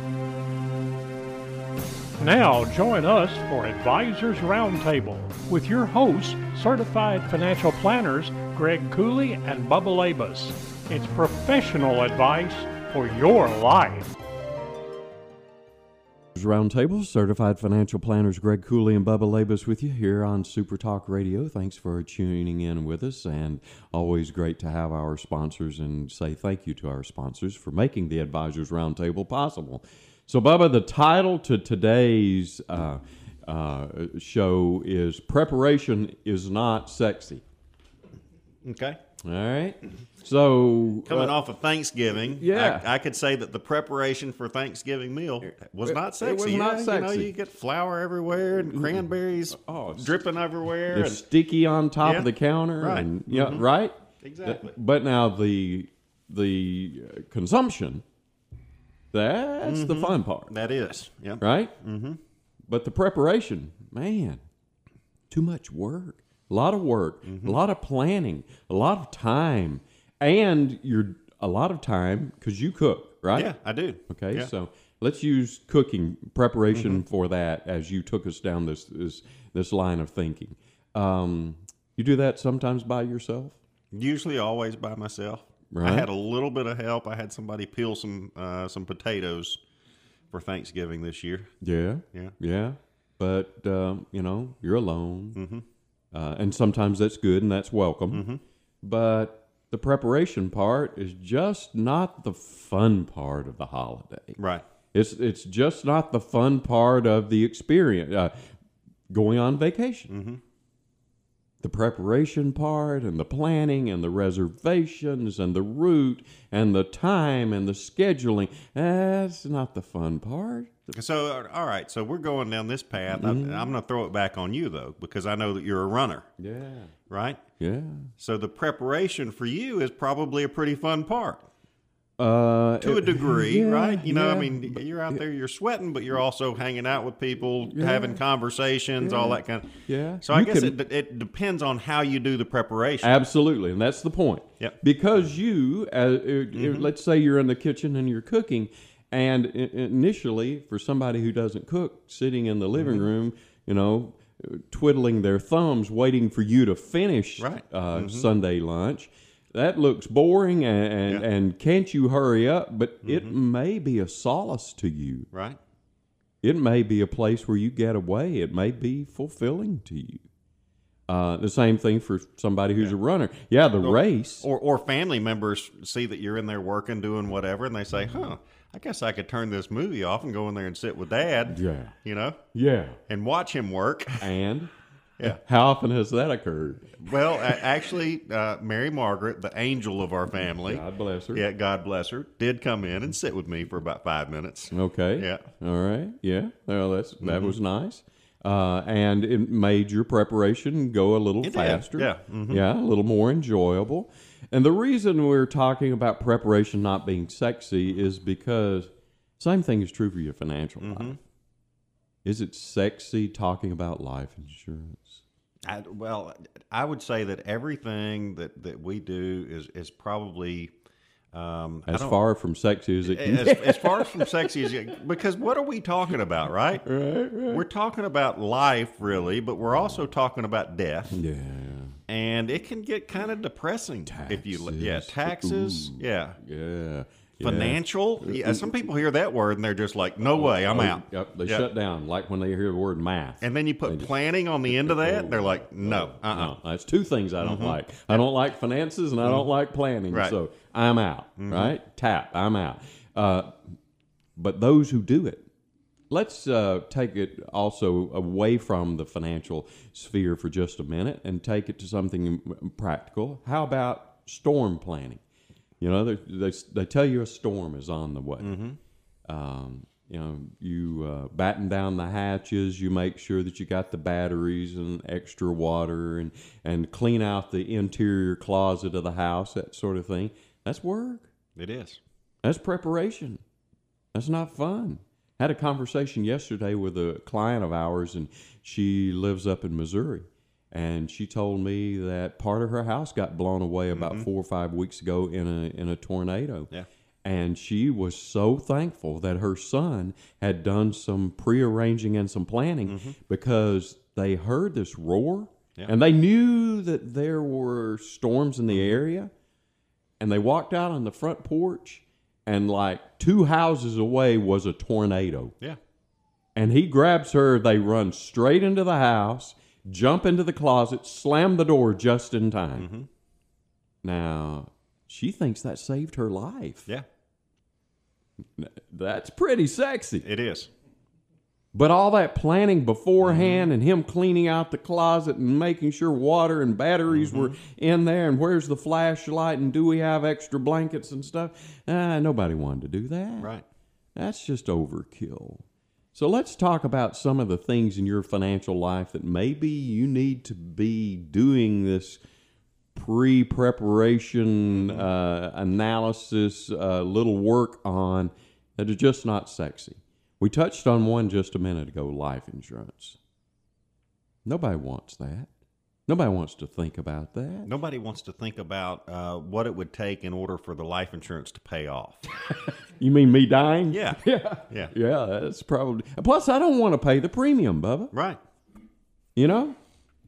Now, join us for Advisors Roundtable with your hosts, certified financial planners Greg Cooley and Bubba Labus. It's professional advice for your life. Roundtable, certified financial planners Greg Cooley and Bubba Labus with you here on Super Talk Radio. Thanks for tuning in with us, and always great to have our sponsors and say thank you to our sponsors for making the Advisors Roundtable possible. So, Bubba, the title to today's uh, uh, show is Preparation is Not Sexy. Okay. All right. So, Coming off of Thanksgiving, yeah. I, I could say that the preparation for Thanksgiving meal was not it sexy. was not You know, sexy. Mm-hmm. you get flour everywhere and cranberries Oh, it's- dripping everywhere. they're and- sticky on top Yeah. of the counter, Right. Mm-hmm. and yeah, right, Exactly. Th- But now the the uh, consumption, that's the fun part, Mm-hmm. that is, yeah. right? Mm-hmm. But the preparation, man, too much work, a lot of work, Mm-hmm. a lot of planning, a lot of time, and you're a lot of time because you cook, right? Yeah, I do. Okay, Yeah. so let's use cooking preparation for that as you took us down this this, this line of thinking. Um, you do that sometimes by yourself. Usually, always by myself. Right. I had a little bit of help. I had somebody peel some uh, some potatoes for Thanksgiving this year. Yeah, Yeah. yeah. But um, you know, you're alone, uh, and sometimes that's good and that's welcome. But the preparation part is just not the fun part of the holiday. Right. It's it's just not the fun part of the experience. Uh, going on vacation, Mm-hmm. the preparation part, and the planning, and the reservations, and the route, and the time, and the scheduling. That's not the fun part. So, all right. So we're going down this path. Mm-hmm. I, I'm going to throw it back on you though, because I know that you're a runner, Yeah, right? yeah. So the preparation for you is probably a pretty fun part Uh, to a it- degree, yeah, right? You know, I yeah. mean, you're out there, you're sweating, but you're also hanging out with people, having conversations, all that kind of. Yeah. So I You guess can- it, it depends on how you do the preparation. Absolutely, and that's the point. Yep. Mm-hmm. Because you, uh, uh, let's say you're in the kitchen and you're cooking, and i- initially, for somebody who doesn't cook, sitting in the Mm-hmm. living room, you know, twiddling their thumbs, waiting for you to finish Right. Mm-hmm. uh, Sunday lunch. That looks boring, and and, Yeah. Mm-hmm. and can't you hurry up? But it may be a solace to you. Right. It may be a place where you get away. It may be fulfilling to you. Uh, the same thing for somebody who's a runner. Yeah, the race. Or, or family members see that you're in there working, doing whatever, and they say, Mm-hmm. huh, I guess I could turn this movie off and go in there and sit with dad, yeah, you know, yeah. and watch him work. And Yeah. how often has that occurred? Well, a- actually, uh, Mary Margaret, the angel of our family, God bless her. yeah, God bless her, did come in and sit with me for about five minutes. Okay. Yeah. Mm-hmm. All right. Yeah. Well, that's that was nice. Uh, and it made your preparation go a little did. faster. Yeah. Mm-hmm. Yeah, a little more enjoyable. And the reason we're talking about preparation not being sexy is because same thing is true for your financial Mm-hmm. life. Is it sexy talking about life insurance? I, well, I would say that everything that, that we do is is probably um, I As don't- far from sexy as it can as, as far from sexy as you, because what are we talking about, right? We're talking about life, really, but we're also talking about death, Yeah. and it can get kind of depressing if you li- yeah taxes yeah. Yeah. yeah. Financial, yeah. Some people hear that word and they're just like, "No way, I'm out." Yep, they Yeah. shut down like when they hear the word math. And then you put planning on the end of that, and they're like, "No, uh, uh No, that's two things I don't like. I don't like finances and I don't like planning. Right. So I'm out, right? Tap, I'm out. Uh, but those who do it, let's uh, take it also away from the financial sphere for just a minute and take it to something practical. How about storm planning? You know, they, they, they tell you a storm is on the way. Um, you know, you uh, batten down the hatches. You make sure that you got the batteries and extra water, and and clean out the interior closet of the house, that sort of thing. That's work. It is. That's preparation. That's not fun. Had a conversation yesterday with a client of ours, and she lives up in Missouri. And she told me that part of her house got blown away about four or five weeks ago in a in a tornado. Yeah. And she was so thankful that her son had done some prearranging and some planning because they heard this roar Yeah. and they knew that there were storms in the area and they walked out on the front porch and like two houses away was a tornado Yeah. and he grabs her they run straight into the house jump into the closet slam the door just in time now she thinks that saved her life Yeah. that's pretty sexy It is. but all that planning beforehand and him cleaning out the closet and making sure water and batteries were in there and where's the flashlight and do we have extra blankets and stuff, ah, nobody wanted to do that. Right. That's just overkill. So let's talk about some of the things in your financial life that maybe you need to be doing this pre preparation uh, analysis, uh, little work on that are just not sexy. We touched on one just a minute ago life insurance. Nobody wants that. Nobody wants to think about that. Nobody wants to think about uh, what it would take in order for the life insurance to pay off. You mean me dying? Yeah. Yeah. Yeah. Yeah, that's probably. Plus, I don't want to pay the premium, Bubba. Right. You know,